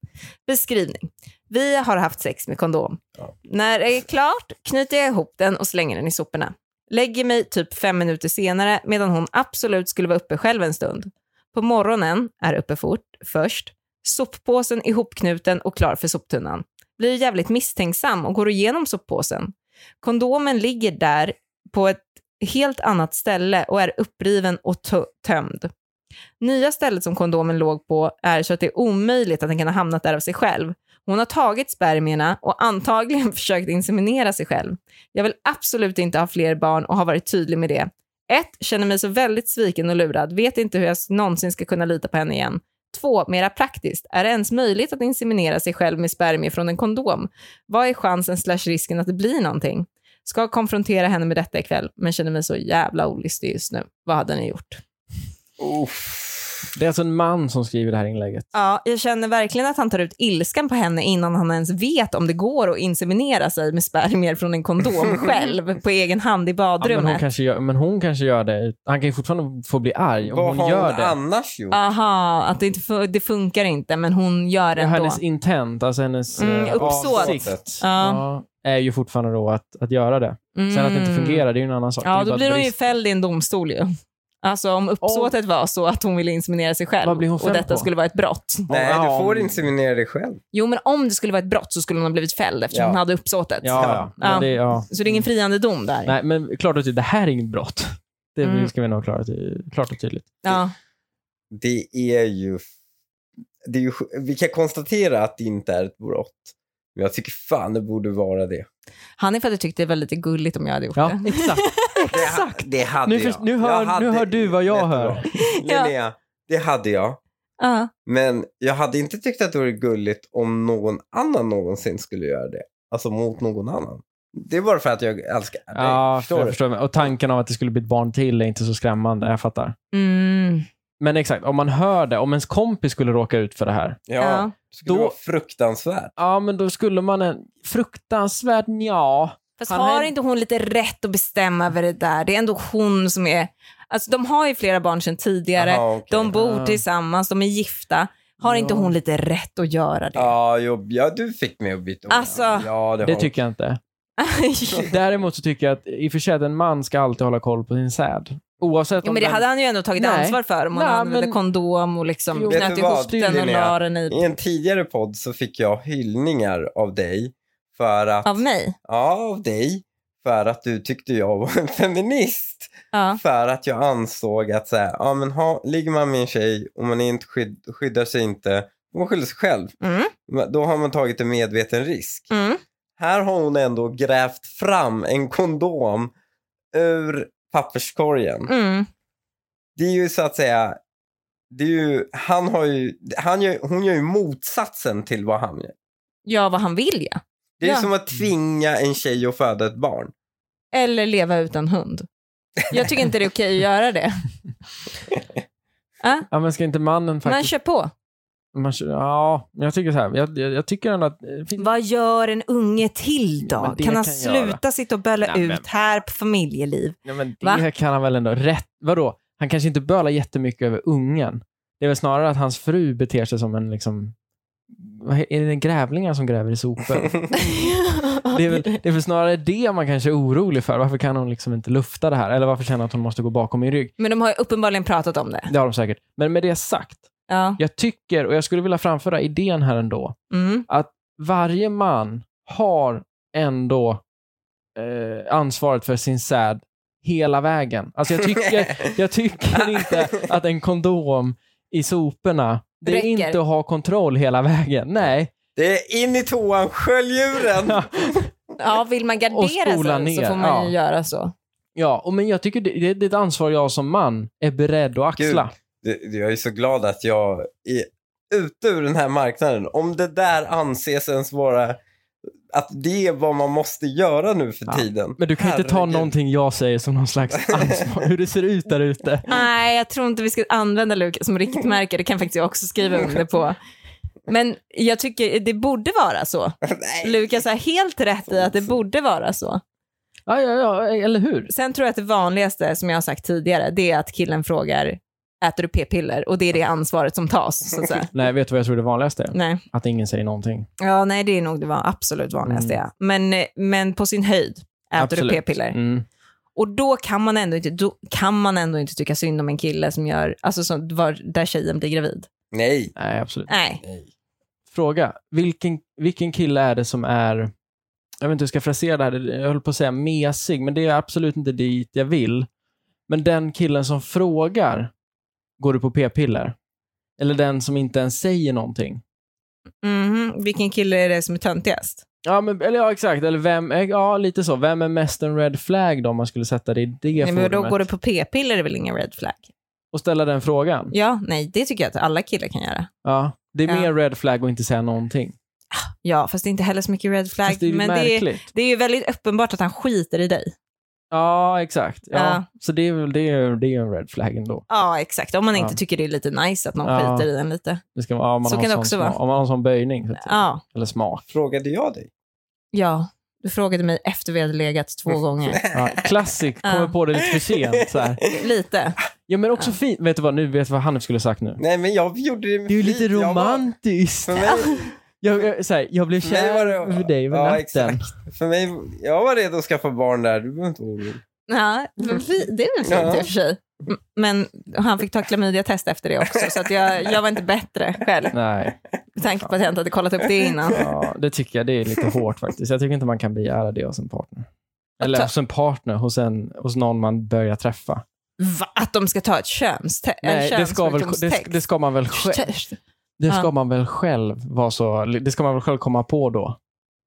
Beskrivning. Vi har haft sex med kondom. Ja. När det är klart knyter jag ihop den och slänger den i soporna. Lägger mig typ fem minuter senare medan hon absolut skulle vara uppe själv en stund. På morgonen är uppe fort, först, soppåsen ihopknuten och klar för soptunnan. Blir jävligt misstänksam och går igenom soppåsen. Kondomen ligger där på ett helt annat ställe och är uppriven och tö- tömd. Nya stället som kondomen låg på är så att det är omöjligt att den kan ha hamnat där av sig själv. Hon har tagit spermierna och antagligen försökt inseminera sig själv. Jag vill absolut inte ha fler barn och har varit tydlig med det. 1. Känner mig så väldigt sviken och lurad. Vet inte hur jag någonsin ska kunna lita på henne igen. 2. Mera praktiskt. Är det ens möjligt att inseminera sig själv med spermier från en kondom? Vad är chansen slash risken att det blir någonting? Ska konfrontera henne med detta ikväll, men känner mig så jävla olistig just nu. Vad hade ni gjort? Uff. Det är alltså en man som skriver det här inlägget. Ja, jag känner verkligen att han tar ut ilskan på henne innan han ens vet om det går att inseminera sig med spermier från en kondom själv på egen hand i Ja, men, hon badrummet. kanske gör, men hon kanske gör det. Han kan ju fortfarande få bli arg om Vad hon har gör hon det. annars gjort? Aha, att det, inte fu- det funkar inte, men hon gör det Ja, ändå. hennes intent, alltså hennes Mm, eh, uppsåt. avsikt, Ja. ja, är ju fortfarande då att, att göra det. Sen att det inte Mm. fungerar, det är ju en annan sak. Det är Ja, ju bara då blir hon ju brist. fälld i en domstol ju. Alltså om uppsåtet var så att hon ville inseminera sig själv Vad blir hon och fälld detta på? skulle vara ett brott. Nej, Ja, du får om- inseminera dig själv. Jo, men om det skulle vara ett brott så skulle hon ha blivit fälld eftersom Ja. hon hade uppsåtet. Ja, ja. Men Ja. Det, ja. Så det är ingen friande dom där. Nej, men klart och tydligt, det här är inget brott. Det Mm. ska vi nog ha klart, och- klart och tydligt. Ja. Det är ju... Det är ju... Vi kan konstatera att det inte är ett brott. Men jag tycker fan det borde vara det. Han är för att jag tyckte det var lite gulligt om jag hade gjort Ja, det. exakt. Det, ha- det hade Nu jag. först- nu hör- jag hade... nu hör du vad jag Jättebra. hör. Ja. Linnea, det hade jag. Ja. Men jag hade inte tyckt att det vore gulligt om någon annan någonsin skulle göra det. Alltså mot någon annan. Det är bara för att jag älskar dig. Ja, förstår jag du? förstår. Och tanken av att det skulle bli ett barn till är inte så skrämmande, jag fattar. Mm. Men exakt, om man hör det, om ens kompis skulle råka ut för det här, Ja, Ja. Det skulle Då- vara fruktansvärt. ja men då skulle man en fruktansvärt ja. Fast Han har är- inte hon lite rätt att bestämma över det där? Det är ändå hon som är... Alltså de har ju flera barn sedan tidigare. Aha, okej. De bor Ah. tillsammans, de är gifta. Har Ja. inte hon lite rätt att göra det? Ja, jo, ja, du fick mig att byta ord. Alltså- ja, det, Det har- tycker jag inte. Däremot så tycker jag att i och för sig att en man ska alltid hålla koll på sin säd. Oavsett jo, om men det den- hade han ju ändå tagit Nej. ansvar för om hon Nej, använde men- kondom och liksom Jo. Vet knöt du ihop vad, den och Linnea? la den i... I en tidigare podd så fick jag hyllningar av dig för att... Av mig? Ja, av dig. För att du tyckte jag var en feminist. Ja. För att jag ansåg att så här, ja, men ha, ligger man med en tjej och man inte skydd, skyddar sig inte, man skyller sig själv. Mm, Men Då har man tagit en medveten risk. mm. Här har hon ändå grävt fram en kondom ur papperskorgen. Mm. Det är ju så att säga, det är ju, han har ju, han gör, hon gör ju motsatsen till vad han gör. Ja, vad han vill ja. Det är ju Ja. som att tvinga en tjej att föda ett barn. Eller leva utan hund. Jag tycker inte det är okej att göra det. Ja, men ska inte mannen Men faktiskt... kör på. Man, kö- ja, men jag tycker så här. Jag, jag, jag tycker ändå att... eh, Fin, Vad gör en unge till Ja, men då? det kan han kan jag sluta sitta och böla Nej, men- ut här på familjeliv? nej, men det va? kan han väl ändå rätt... Vadå? Han kanske inte bölar jättemycket över ungen. Det är väl snarare att hans fru beter sig som en liksom... Vad he- Är det grävlingar som gräver i sopor? Det är, väl, det är väl snarare det man kanske är orolig för. Varför kan hon liksom inte lufta det här? Eller varför känner hon att hon måste gå bakom min rygg? Men de har ju uppenbarligen pratat om det. Det har de säkert. Men med det sagt, Ja. jag tycker, och jag skulle vilja framföra idén här ändå, Mm. varje man har ändå eh, ansvaret för sin säd hela vägen. Alltså jag tycker, jag tycker inte att en kondom i soporna, det är Räcker. inte att ha kontroll hela vägen. Nej. Det är in i toan, skölj djuren! ja, vill man gardera spola sig ner, så får man ju ja. göra så. Ja, och men jag tycker det, det, det är ett ansvar jag som man är beredd att axla. Det- Jag är så glad att jag är ute ur den här marknaden. Om det där anses ens vara att det är vad man måste göra nu för Ja. tiden. Men du kan inte ta Herregud. någonting jag säger som någon slags ansvar, hur det ser ut där ute. Nej, jag tror inte vi ska använda Lukas som riktmärke. Det kan faktiskt jag också skriva under på. Men jag tycker det borde vara så. Nej. Lukas har helt rätt i att det borde vara så. Ja, ja, ja, eller hur? Sen tror jag att det vanligaste, som jag har sagt tidigare, det är att killen frågar äter du p-piller? Och det är det ansvaret som tas. Så att säga. Nej, vet du vad jag tror det vanligaste är? Nej. Att ingen säger någonting. Ja, nej, det är nog det var absolut vanligaste. Mm. ja. Men, men på sin höjd äter Absolut. du p-piller. Mm. Och då kan, man ändå inte, då kan man ändå inte tycka synd om en kille som gör, alltså som, var, där tjejen blir gravid. Nej. Nej, absolut. Nej. Fråga, vilken, vilken kille är det som är, jag vet inte hur jag ska frasera det här, jag höll på att säga mesig, men det är absolut inte dit jag vill. Men den killen som frågar, går du på p-piller? Eller den som inte ens säger någonting. Mhm. Vilken kille är det som är töntigast? Ja, men, eller ja, exakt. Eller vem, eh, ja, lite så. Vem är mest en red flag då, om man skulle sätta det i det Nej, men då forumet? går du på p-piller är väl ingen red flag? Och ställa den frågan. Ja, nej, det tycker jag att alla killar kan göra. Ja. Det är Ja. mer red flag att inte säga någonting. Ja, fast det är inte heller så mycket red flag. Fast det är ju men det är, märkligt. det är ju väldigt uppenbart att han skiter i dig. Ja, exakt. Ja. Ja. Så det är väl det är, det är en red flag ändå. Ja, exakt. Om man inte Ja. tycker det är lite nice att någon Ja. skiter i en lite. Det ska, ja, om man Så har kan det sån också smak- vara. Om man har en sån böjning. Så att, Ja. Eller smak. Frågade jag dig? ja, du frågade mig efter vi hade legat två Mm. gånger. Ja. Classic, Ja. kommer på det lite för sent. Så här. Lite. Ja, men också fint. Vet du vad, nu vet jag vad Hanif skulle ha sagt nu. Nej, men jag gjorde det med Det är ju flit. lite Jag var- romantiskt. För mig, Jag, jag, så här, jag blev för mig kär var det... över dig över ja, natten. exakt. För mig, jag var redo att skaffa barn där. Du behöver inte vara orolig. Ja, men fi- det är väl fint Ja. i och för sig. M- Men han fick ta klamydiatest efter det också, så att jag, jag var inte bättre själv. Nej. Med tanke på att jag inte hade kollat upp det innan. Ja, det tycker jag. Det är lite hårt faktiskt. Jag tycker inte man kan begära det hos en partner. Eller ta- hos en partner, hos, en, hos någon man börjar träffa. Va? Att de ska ta ett könste- Nej, en det ska, väl, det, det ska man väl själv, könssjukdomstext? det Ja. ska man väl själv vara så, det ska man väl själv komma på då.